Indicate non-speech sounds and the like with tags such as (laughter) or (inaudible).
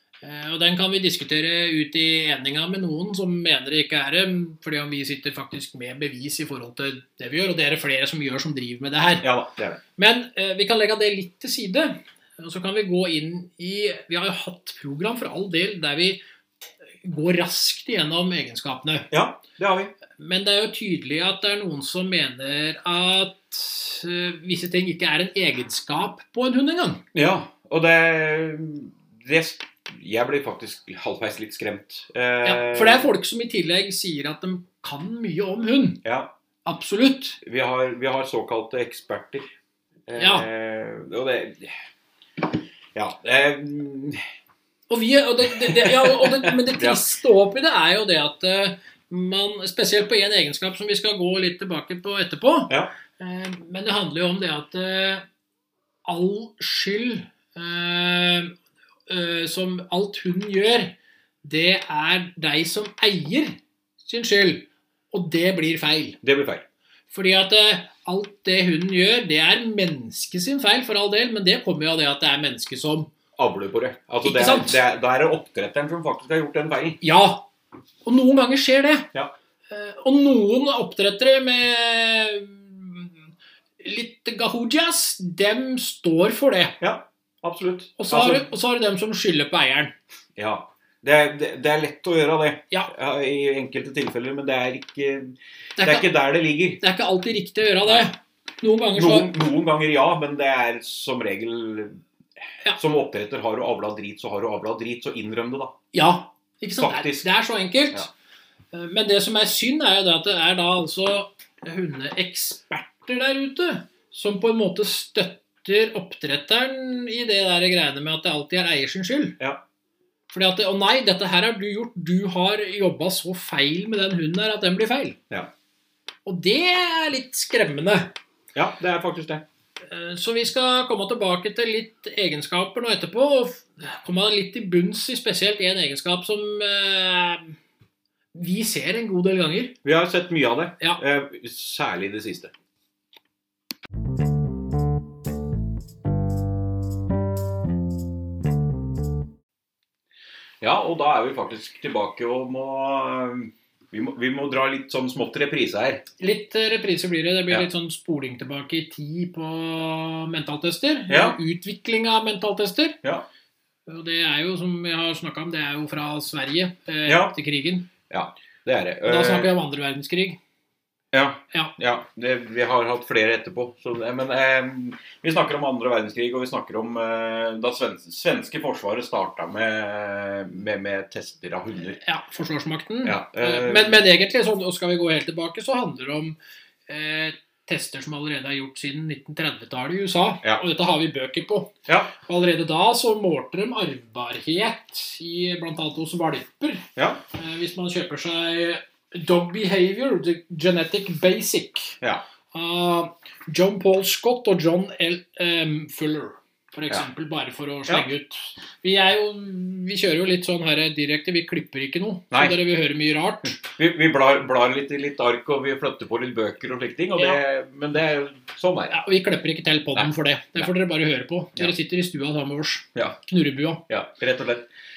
Eh, Og den kan vi diskutere ut i eninga med noen som mener det ikke er det, fordi om vi sitter faktisk med bevis i forhold til det vi gjør, og det er det flere som gjør som driver med det her. Ja da, det er det. Men eh, vi kan legge det litt til side, og så kan vi gå inn i Vi har jo hatt program for all del der vi går raskt igjennom egenskapene. Ja, det har vi. Men det er jo tydelig at det er noen som mener at eh, visse ting ikke er en egenskap på en hund engang. Ja, og det, det Jeg blir faktisk halvveis litt skremt. Eh, Ja, for det er folk som i tillegg sier at de kan mye om hund. Eh, ja, Absolutt. Vi har, vi har såkalte eksperter. Eh, Ja. Og det Ja. Eh, Og vi, og det, det, det, ja, og det, men det (laughs) Ja. triste oppi det er jo det at eh, man, spesielt på én egenskap som vi skal gå litt tilbake på etterpå, Ja. eh, men det handler jo om det at eh, all skyld eh, eh, som alt hun gjør, det er deg som eier sin skyld, og det blir feil. det blir feil. Fordi at eh, alt det hunden gjør, det er mennesket sin feil for all del, men det kommer jo av det at det er mennesket som Avlebordet. Altså, Ikke det, er- sant? det, er- da er det oppdretteren som faktisk har gjort den feilen. Ja. Og noen ganger skjer det. Ja. Eh, Og noen oppdrettere med mm, litt gahujas, dem står for det. Absolutt. Og så har, Altså, du- og så har du dem som skylder på eieren. ja. det, er, det, det er lett å gjøre det Ja. i enkelte tilfeller, men det er ikke, Det det er, er ikke, ikke der det ligger. det er ikke alltid riktig å gjøre det. Noen ganger så Noen, noen ganger ja, men det er som regel Ja. Som oppdretter har du avla drit, så har du avla drit. Så innrøm det, da. Ja. Ikke sant? Det er, Faktisk. det er så enkelt. Eh, Men det som er synd, er jo det at det er da altså hundeeksperter der ute som på en måte støtter oppdretteren i det der greiene med at det alltid er eiers skyld. Ja. Fordi at, Å nei, dette her har du gjort. Du har jobba så feil med den hunden her at den blir feil. Ja. Og det er litt skremmende. Ja, det er faktisk det. Eh, Så vi skal komme tilbake til litt egenskaper nå etterpå, og f- komme litt til bunns i spesielt én egenskap som eh, vi ser en god del ganger. Vi har sett mye av det. Ja. Eh, Særlig i det siste. Ja, og da er vi faktisk tilbake og må eh, Vi må, vi må dra litt sånn smått reprise her. Litt eh, reprise blir det. Det blir Ja. litt sånn spoling tilbake i tid på mentaltester. Ja. Utvikling av mentaltester. Ja. Og det er jo, som jeg har snakka om, det er jo fra Sverige eh, Ja. etter krigen. Det er det. Og da Eh, snakker vi om andre verdenskrig. Ja. Ja. det, vi har hatt flere etterpå. Så, eh, men eh, vi snakker om andre verdenskrig, og vi snakker om eh, da svenske, svenske forsvaret starta med, med, med tester av hunder. Ja, Forsvarsmakten. Ja, eh, Eh, Men, men egentlig, sånn, og skal vi gå helt tilbake, så handler det om eh, tester som allerede er gjort siden 1930-tallet i USA. Ja. Og dette har vi bøker på. Ja. Og allerede da så målte de arvbarhet i bl.a. hos valper. Ja. Eh, hvis man kjøper seg Dog Behavior, The Genetic Basic, Ja. av John Paul Scott og John L. em, Fuller. For eksempel, bare for å slenge ut. Vi, er jo, vi kjører jo litt sånn her direkte, vi klipper ikke noe. Nei. Så dere vil høre mye rart. Vi, vi blar, blar litt i litt ark, og vi flytter på litt bøker og slike ting. Og det, Men det er sånn er det. Ja, og Vi klipper ikke til podden Nei. for det. Det får dere bare høre på. Ja. Dere sitter i stua sammen med oss. Ja. Knurrebua. Ja, rett og slett.